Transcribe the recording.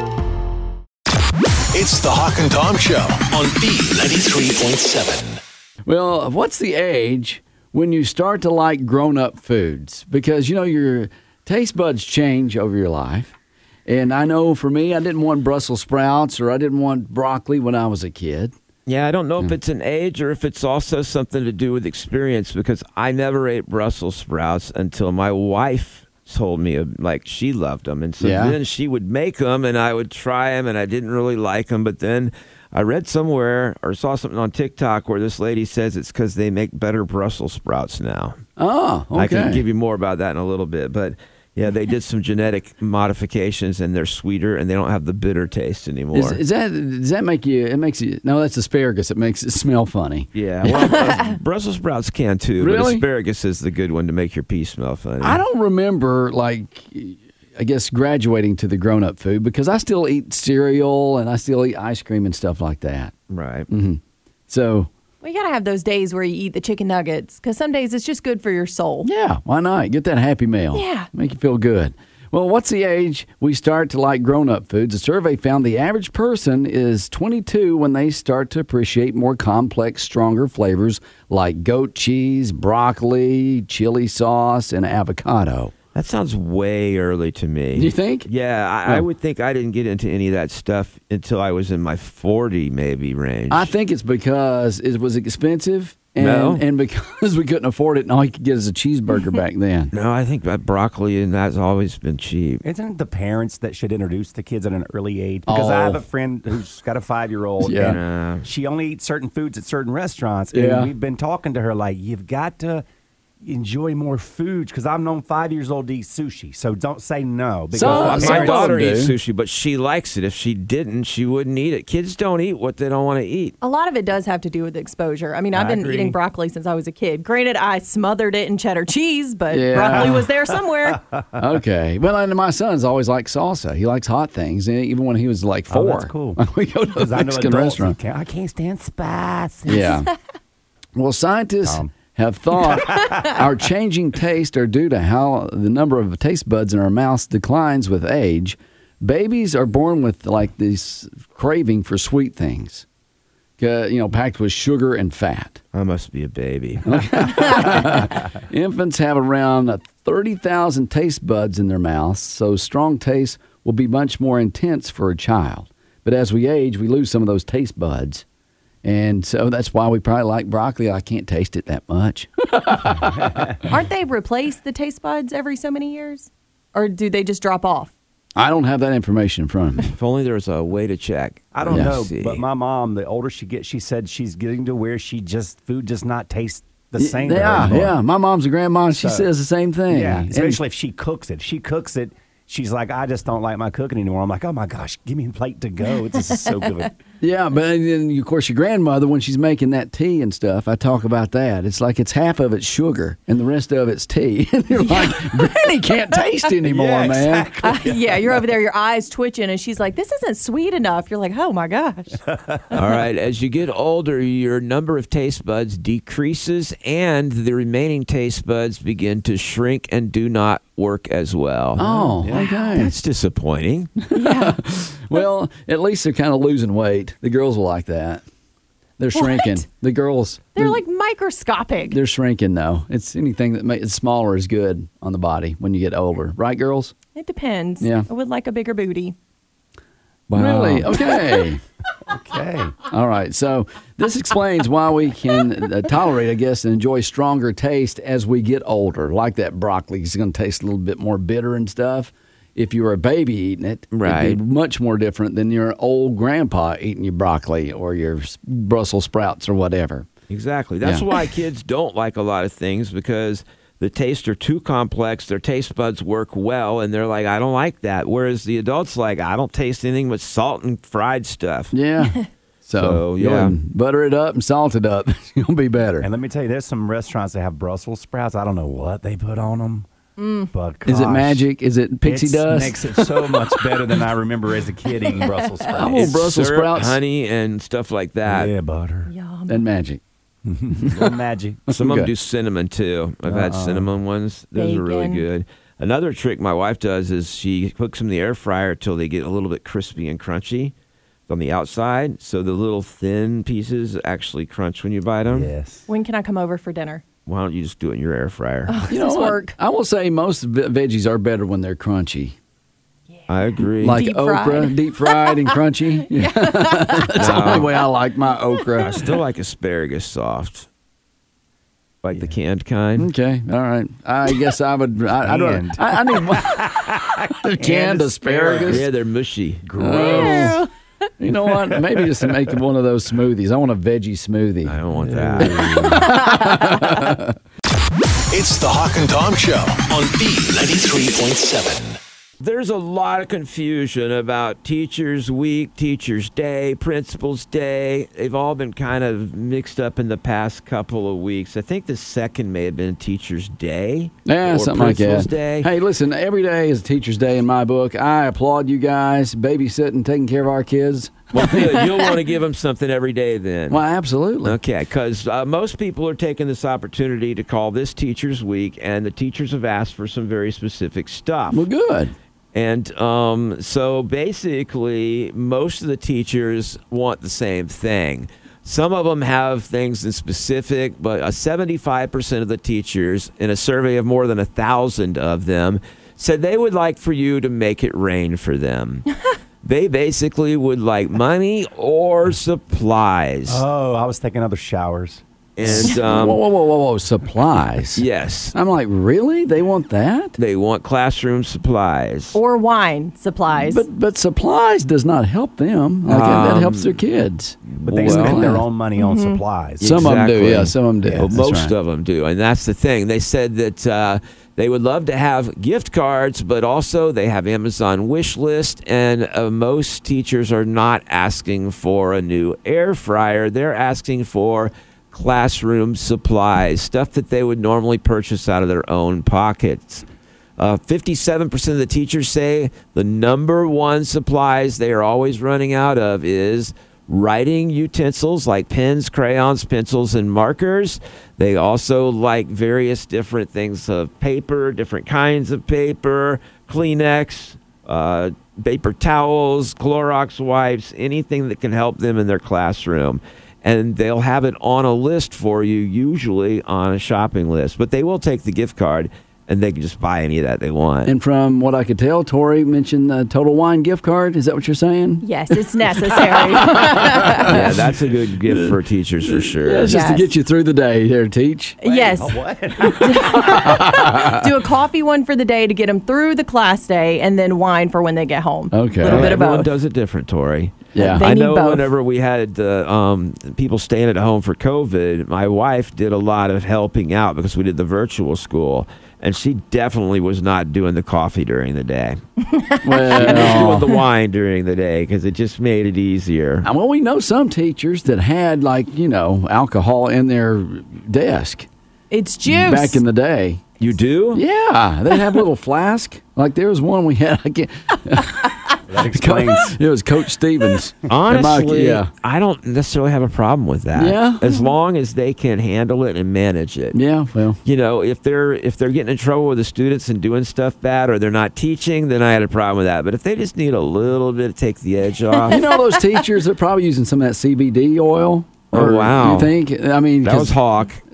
It's the Hawk and Tom Show on B93.7. Well, what's the age when you start to like grown up foods? Because, you know, your taste buds change over your life. And I know for me, I didn't want Brussels sprouts or I didn't want broccoli when I was a kid. Yeah, I don't Hmm. know if it's an age or if it's also something to do with experience because I never ate Brussels sprouts until my wife told me like she loved them. And so Yeah. then she would make them and I would try them and I didn't really like them. But then I read somewhere or saw something on TikTok where this lady says it's because they make better Brussels sprouts now. Oh, okay. I can give you more about that in a little bit. But yeah, they did some genetic modifications and they're sweeter and they don't have the bitter taste anymore. Is, is that does that make you? It makes you. No, that's asparagus. It makes it smell funny. Yeah, well, Brus- Brussels sprouts can too, but Really? asparagus is the good one to make your pee smell funny. I don't remember like I guess graduating to the grown up food because I still eat cereal and I still eat ice cream and stuff like that. right. Mm-hmm. So Well, you got to have those days where you eat the chicken nuggets because some days it's just good for your soul. yeah, why not get that happy meal? Yeah. make you feel good. Well, what's the age we start to like grown up foods? A survey found the average person is 22 when they start to appreciate more complex, stronger flavors like goat cheese, broccoli, chili sauce, and avocado. That sounds way early to me. Do you think? Yeah, I, I Oh. would think I didn't get into any of that stuff until I was in my 40 maybe range. I think it's because it was expensive and, No. and because we couldn't afford it, and all you could get is a cheeseburger back then. no, I think that broccoli and that's always been cheap. Isn't it the parents that should introduce the kids at an early age? Because I have Oh. a friend who's got a five year old. Yeah. Yeah. And she only eats certain foods at certain restaurants. Yeah. And we've been talking to her like, you've got to enjoy more foods because I'm known five years old to eat sushi. So don't say no. Because Some- my some my parents- daughter do. eats sushi, but she likes it. If she didn't, she wouldn't eat it. Kids don't eat what they don't want to eat. A lot of it does have to do with exposure. I mean, I've I been agree. eating broccoli since I was a kid. Granted, I smothered it in cheddar cheese, but Yeah. broccoli was there somewhere. Okay. Well, and my son's always liked salsa. He likes hot things, and even when he was like Oh, four, that's cool. we go to a Because I know Mexican adults who restaurant. can't- I can't stand spice. Yeah. Well, scientists Tom. have thought our changing tastes are due to how the number of taste buds in our mouths declines with age. Babies are born with like this craving for sweet things, uh, you know, packed with sugar and fat. I must be a baby. Infants have around 30,000 taste buds in their mouths, so strong taste will be much more intense for a child. But as we age, we lose some of those taste buds. And so that's why we probably like broccoli. I can't taste it that much. Aren't they replaced the taste buds every so many years? Or do they just drop off? I don't have that information in front of me. if only there was a way to check. I don't Yeah. know, See. but my mom, the older she gets, she said she's getting to where she just food does not taste the same. to her Yeah, anymore. yeah. My mom's a grandma. She So- says the same thing. Yeah, And- especially if she cooks it. If she cooks it, she's like, I just don't like my cooking anymore. I'm like, oh my gosh, give me a plate to go. This is so good. Yeah, but then of course your grandmother when she's making that tea and stuff, I talk about that. It's like it's half of it's sugar and the rest of it's tea. and you're like, Granny can't taste anymore, Yeah, man. Uh, yeah, you're over there, your eyes twitching, and she's like, this isn't sweet enough. You're like, oh my gosh. All right. As you get older, your number of taste buds decreases, and the remaining taste buds begin to shrink and do not work as well. Oh, okay. That's disappointing. Well, at least they're kind of losing weight. The girls will like that. They're shrinking. The girls. They're like microscopic. they're shrinking though. It's anything that makes it smaller is good on the body when you get older, right, girls? it depends. Yeah. I would like a bigger booty. Really? Okay. Okay. All right. So this explains why we can uh, tolerate, I guess, and enjoy stronger taste as we get older. Like that broccoli is going to taste a little bit more bitter and stuff. If you were a baby eating it, Right. it'd be much more different than your old grandpa eating your broccoli or your s- Brussels sprouts or whatever. Exactly. That's Yeah. why kids don't like a lot of things because the tastes are too complex. Their taste buds work well, and they're like, I don't like that. Whereas the adults like, I don't taste anything but salt and fried stuff. Yeah. So, So, go yeah. and butter it up and salt it up. You'll be better. And let me tell you, there's some restaurants that have Brussels sprouts. I don't know what they put on them, but Mm. Is it gosh, magic? Is it pixie it's- dust? Makes it so much better than I remember as a kid eating Brussels sprouts. want It's Brussels syrup, sprouts. honey, and stuff like that. yeah, butter, Yum. and magic. Little magic. Some of them Okay. Uh-uh. do cinnamon too. I've had cinnamon ones; those are really Bacon. good. Another trick my wife does is she cooks them in the air fryer till they get a little bit crispy and crunchy on the outside, so the little thin pieces actually crunch when you bite them. Yes. When can I come over for dinner? Why don't you just do it in your air fryer? You This know what? work. I will say most ve- veggies are better when they're crunchy. I agree. Like Deep okra, fried. deep fried and crunchy. Yeah. That's the only way I like my I okra. still like asparagus soft, like the canned kind. Okay, all right. I guess I would. I, I Canned. don't. I, I need one. the canned Canned asparagus. Yeah, they're mushy. Oh. You know what? Maybe just make one of those smoothies. I want a veggie smoothie. I don't want that. It's the Hawk and Tom Show on B93.7. There's a lot of confusion about Teachers Week, Teachers Day, Principals Day. They've all been kind of mixed up in the past couple of weeks. I think the second may have been Teachers Day. Yeah, or something like Principals that. Day. Hey, listen, every day is a teacher's day in my book. I applaud you guys babysitting, taking care of our kids. Well, good. You'll want to give them something every day then. Why, absolutely. Okay, because uh, most people are taking this opportunity to call this Teachers Week, and the teachers have asked for some very specific stuff. Well, good. And um, so basically, most of the teachers want the same thing. Some of them have things in specific, but uh, 75% of the teachers, in a survey of more than a thousand of them, said they would like for you to make it rain for them. they basically would like money or supplies. Oh, I was taking other showers. and whoa, um, whoa, whoa, whoa, whoa. Supplies. yes, I'm like, really? They want that? they want classroom supplies. Or wine supplies. But but supplies does not help them. Like, that- that helps their kids. But they Well- spend their own money on Mm-hmm. supplies. Some of them do. Exactly. Yeah, some of them do. Yeah, Well, That's most uh, right. of them do, and that's the thing. They said that uh, they would love to have gift cards, but also they have Amazon wish list, and uh, most teachers are not asking for a new air fryer. They're asking for classroom supplies, stuff that they would normally purchase out of their own pockets. Uh, 57% of the teachers say the number one supplies they are always running out of is writing utensils like pens, crayons, pencils, and markers. They also like various different things of paper, different kinds of paper, Kleenex, uh, paper towels, Clorox wipes, anything that can help them in their classroom. And they'll have it on a list for you, usually on a shopping list. But they will take the gift card and they can just buy any of that they want. And from what I could tell, Tori mentioned the Total Wine gift card. Is that what you're saying? yes, it's necessary. yeah, that's a good gift for teachers for sure. It's just to Yes. get you through the day there, Teach. yes. What? Do a coffee one for the day to get them through the class day and then wine for when they get home. Okay. A little bit of Everyone both. does it different, Tori. Yeah. They I need know both. whenever we had uh, um, people staying at home for COVID, my wife did a lot of helping out because we did the virtual school, and she definitely was not doing the coffee during the day. Well, Oh. doing the wine during the day because it just made it easier. Uh, Well, we know some teachers that had like you know alcohol in their desk It's juice. back in the day. You do? Yeah, they have a little flask. Like there was one we had. I can't, That explains. it was Coach Stevens. And my- Honestly, yeah, I don't necessarily have a problem with that. Yeah. As long as they can handle it and manage it. yeah. Well, You know, if they're if they're getting in trouble with the students and doing stuff bad or they're not teaching, then I had a problem with that. But if they just need a little bit to take the edge off. you know those teachers that are probably using some of that CBD oil. Oh, wow. You think? I mean, That 'cause was Hawk.